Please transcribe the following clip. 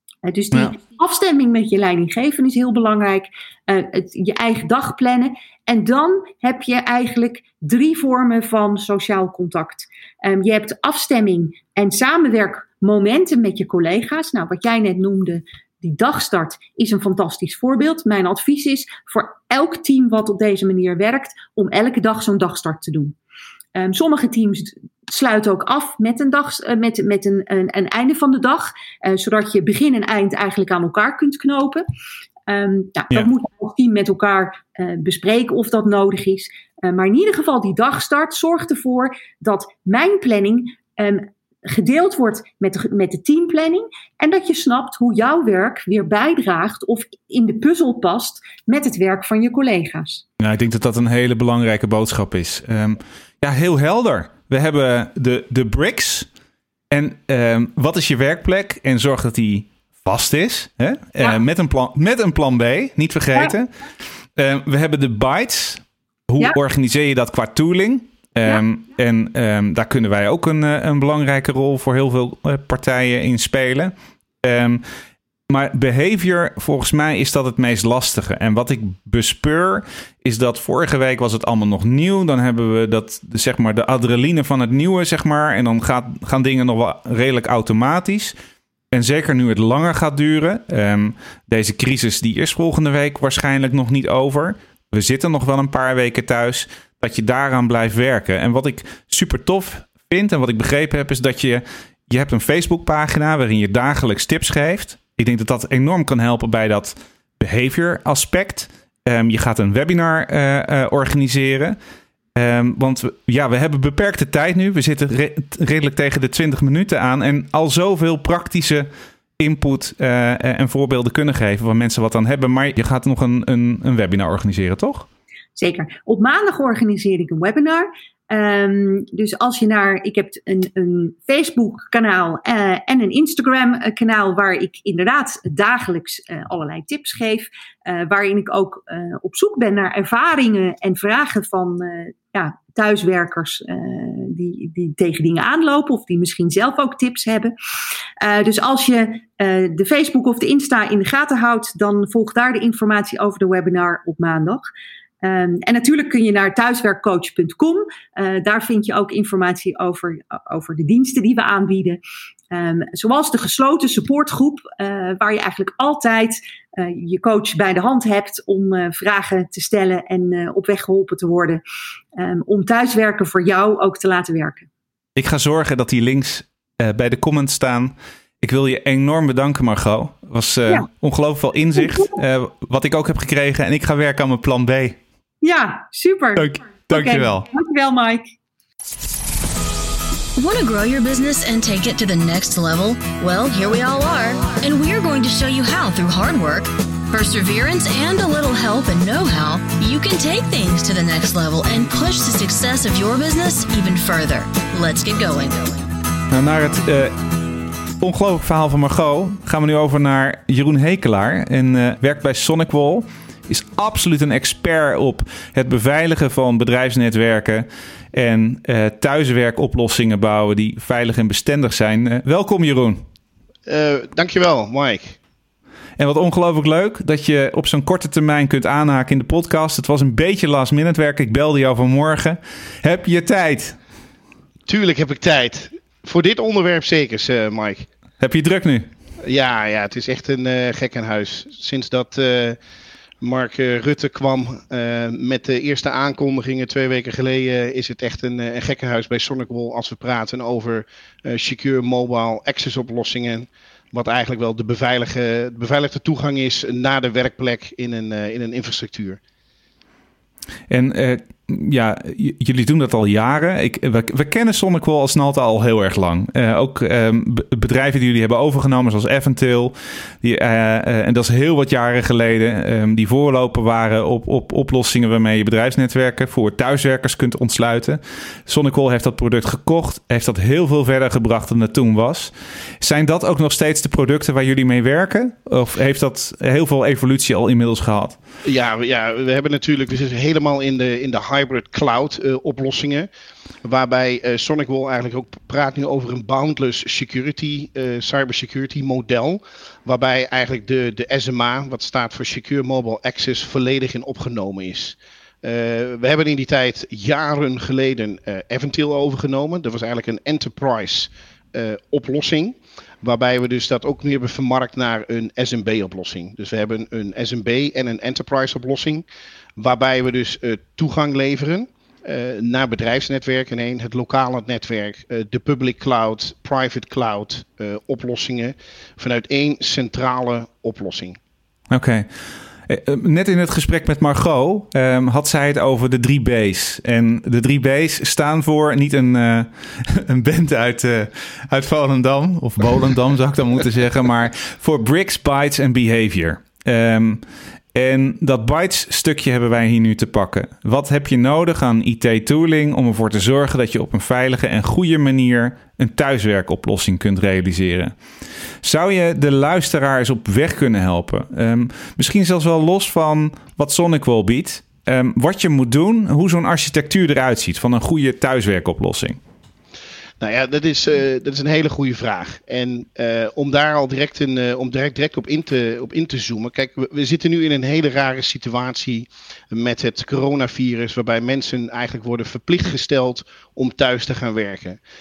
Uh, dus die ja. afstemming met je leidinggevende is heel belangrijk. Uh, het, je eigen dag plannen. En dan heb je eigenlijk drie vormen van sociaal contact. Um, je hebt afstemming en samenwerkmomenten met je collega's. Nou, wat jij net noemde, die dagstart is een fantastisch voorbeeld. Mijn advies is voor elk team wat op deze manier werkt, om elke dag zo'n dagstart te doen. Um, sommige teams sluiten ook af met een, dag, uh, met, met een, een, een, einde van de dag, uh, zodat je begin en eind eigenlijk aan elkaar kunt knopen. Um, nou, ja. Dat moet het team met elkaar uh, bespreken of dat nodig is. maar in ieder geval, die dagstart zorgt ervoor dat mijn planning um, gedeeld wordt met de, met de teamplanning. En dat je snapt hoe jouw werk weer bijdraagt of in de puzzel past met het werk van je collega's. Ja, ik denk dat dat een hele belangrijke boodschap is. Um, ja, heel helder. We hebben de, de bricks. En um, wat is je werkplek? En zorg dat die vast is. Hè? Ja. Uh, met, een plan, met een plan B, niet vergeten. Ja. Uh, we hebben de bytes. Hoe ja. organiseer je dat qua tooling? Um, ja. En um, daar kunnen wij ook een, een belangrijke rol voor heel veel partijen in spelen. Maar behavior, volgens mij is dat het meest lastige. En wat ik bespeur, is dat vorige week was het allemaal nog nieuw. Dan hebben we dat, zeg maar, de adrenaline van het nieuwe, zeg maar. En dan gaat, gaan dingen nog wel redelijk automatisch. En zeker nu het langer gaat duren. Ehm, deze crisis die is volgende week waarschijnlijk nog niet over. We zitten nog wel een paar weken thuis. Dat je daaraan blijft werken. En wat ik super tof vind en wat ik begrepen heb, is dat je. Je hebt een Facebookpagina waarin je dagelijks tips geeft. Ik denk dat dat enorm kan helpen bij dat behavior aspect. Ehm, je gaat een webinar uh, uh, organiseren. Um, want ja, we hebben beperkte tijd nu. We zitten re redelijk tegen de 20 minuten aan. En al zoveel praktische input uh, en voorbeelden kunnen geven waar mensen wat aan hebben. Maar je gaat nog een, een, een webinar organiseren, toch? Zeker. Op maandag organiseer ik een webinar. Um, dus als je naar, ik heb een, een Facebook kanaal uh, en een Instagram kanaal waar ik inderdaad dagelijks uh, allerlei tips geef. Waarin ik ook op zoek ben naar ervaringen en vragen van ja, thuiswerkers die, die tegen dingen aanlopen of die misschien zelf ook tips hebben. dus als je de Facebook of de Insta in de gaten houdt, dan volg daar de informatie over de webinar op maandag. Um, en natuurlijk kun je naar thuiswerkcoach.com. Uh, daar vind je ook informatie over, over de diensten die we aanbieden. Um, zoals de gesloten supportgroep, uh, waar je eigenlijk altijd uh, je coach bij de hand hebt om vragen te stellen en op weg geholpen te worden. Um, om thuiswerken voor jou ook te laten werken. Ik ga zorgen dat die links bij de comments staan. Ik wil je enorm bedanken, Margot. Het was ja. ongelooflijk veel inzicht. wat ik ook heb gekregen. En ik ga werken aan mijn plan B. Ja, super. Dank, dankjewel. Okay. Dankjewel, Mike. Want to grow your business and take it to the next level? Well, here we all are, and we're going to show you how through hard work, perseverance, and a little help and know how you can take things to the next level and push the success of your business even further. Let's get going. Nou, naar het uh, ongelooflijk verhaal van Margot gaan we nu over naar Jeroen Hekelaar en uh, werkt bij Sonic Wall is absoluut een expert op het beveiligen van bedrijfsnetwerken en uh, thuiswerkoplossingen bouwen die veilig en bestendig zijn. Uh, welkom Jeroen. Uh, dankjewel Mike. En wat ongelooflijk leuk dat je op zo'n korte termijn kunt aanhaken in de podcast. Het was een beetje last minute werk. Ik belde jou vanmorgen. Heb je tijd? Tuurlijk heb ik tijd. Voor dit onderwerp zeker, Mike. Heb je druk nu? Ja, ja het is echt een uh, gekkenhuis. Sinds dat Mark Rutte kwam uh, met de eerste aankondigingen twee weken geleden, is het echt een, een gekkenhuis bij Sonicwall als we praten over secure mobile access oplossingen. Wat eigenlijk wel de, beveilige, de beveiligde toegang is naar de werkplek in een, in een infrastructuur. En ja, jullie doen dat al jaren. Ik, we, we kennen Sonicwall als Nalta al heel erg lang. Uh, ook um, bedrijven die jullie hebben overgenomen, zoals Eventil. Die, uh, uh, en dat is heel wat jaren geleden. Um, die voorloper waren op, op oplossingen waarmee je bedrijfsnetwerken voor thuiswerkers kunt ontsluiten. Sonicwall heeft dat product gekocht. Heeft dat heel veel verder gebracht dan het toen was. Zijn dat ook nog steeds de producten waar jullie mee werken? Of heeft dat heel veel evolutie al inmiddels gehad? Ja, ja we hebben natuurlijk... Zitten helemaal in de, in de hybrid cloud uh, oplossingen. Waarbij uh, SonicWall eigenlijk ook praat nu over een boundless security, uh, cybersecurity model. Waarbij eigenlijk de, de SMA, wat staat voor Secure Mobile Access, volledig in opgenomen is. we hebben in die tijd jaren geleden Eventil overgenomen. Dat was eigenlijk een enterprise oplossing. Waarbij we dus dat ook nu hebben vermarkt naar een SMB-oplossing. Dus we hebben een SMB en een enterprise-oplossing. Waarbij we dus uh, toegang leveren uh, naar bedrijfsnetwerken heen. Het lokale netwerk, uh, de public cloud, private cloud oplossingen. Vanuit één centrale oplossing. Oké. Net in het gesprek met Margot um, had zij het over de drie B's. En de drie B's staan voor niet een, een band uit, uh, uit Volendam, of Volendam zou ik dan moeten zeggen, maar voor Bricks, Bytes en Behavior. Um, en dat Bytes-stukje hebben wij hier nu te pakken. Wat heb je nodig aan IT-tooling om ervoor te zorgen dat je op een veilige en goede manier een thuiswerkoplossing kunt realiseren? Zou je de luisteraars op weg kunnen helpen? Um, misschien zelfs wel los van wat SonicWall biedt. Um, wat je moet doen, hoe zo'n architectuur eruit ziet van een goede thuiswerkoplossing. Nou ja, dat is, uh, dat is een hele goede vraag. En uh, om daar al direct, uh, om direct, direct op, in te, op in te zoomen. Kijk, we, we, zitten nu in een hele rare situatie met het coronavirus, waarbij mensen eigenlijk worden verplicht gesteld om thuis te gaan werken.